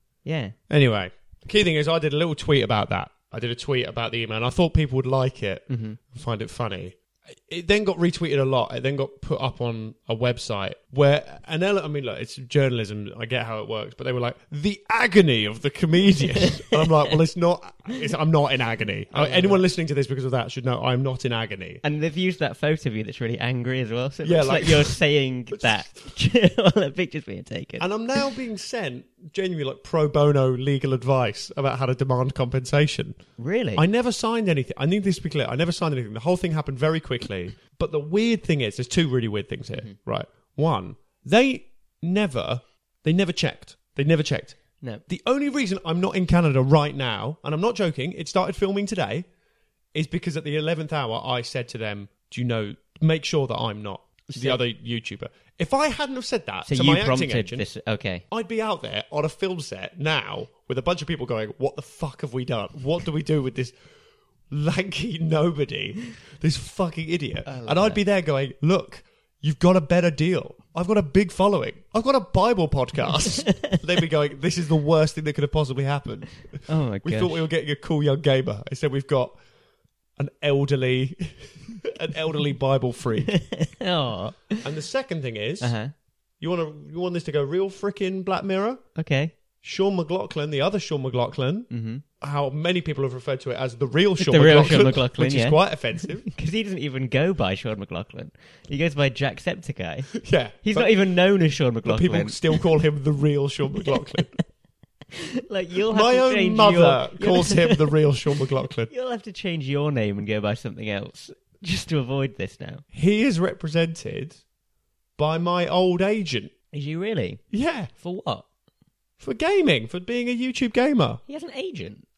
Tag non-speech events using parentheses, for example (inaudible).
Yeah. Anyway, the key thing is I did a little tweet about that. I did a tweet about the email, and I thought people would like it and find it funny. It then got retweeted a lot. It then got put up on a website where an ele- I mean, look, it's journalism. I get how it works, but they were like the agony of the comedian, and I'm like, well, it's not. It's, I'm not in agony. Uh, Anyone listening to this because of that should know I'm not in agony. And they've used that photo of you that's really angry as well. So it Yeah, looks like, like- (laughs) you're saying that (laughs) while the picture's being taken. And I'm now being sent genuinely like pro bono legal advice about how to demand compensation. really? I never signed anything. I need this to be clear. I never signed anything. The whole thing happened very quickly. But the weird thing is, there's two really weird things here, Mm-hmm. right? One, they never, they never checked. They never checked. no. The only reason I'm not in Canada right now, and I'm not joking, it started filming today, is because at the 11th hour, I said to them, "Do you know? Make sure that I'm not the other YouTuber." If I hadn't have said that So to you my acting prompted agent, this. (laughs) Okay. I'd be out there on a film set now with a bunch of people going, What the fuck have we done? What do we do with this lanky (laughs) nobody? This fucking idiot. And I'd be there going, Look, you've got a better deal. I've got a big following. I've got a Bible podcast. They'd be going, This is the worst thing that could have possibly happened. Oh my We gosh. thought we were getting a cool young gamer. Instead, we've got an elderly, (laughs) an elderly Bible freak. oh. And the second thing is, Uh huh. you want to, you want this to go real frickin' Black Mirror? Okay. Sean McLaughlin, the other Sean McLaughlin, Mhm. how many people have referred to it as the real Sean The real McLaughlin, Sean McLaughlin, which yeah. is quite (laughs) offensive. Because he doesn't even go by Sean McLaughlin. He goes by Jacksepticeye. yeah, He's but, not even known as Sean but McLaughlin. people still call him the real (laughs) Sean McLaughlin. like you'll have My to own change mother your, (laughs) calls him the real Sean (laughs) McLaughlin. You'll have to change your name and go by something else just to avoid this now. He is represented by my old agent. Is you really? Yeah, For what? for gaming, for being a YouTube gamer. He has an agent.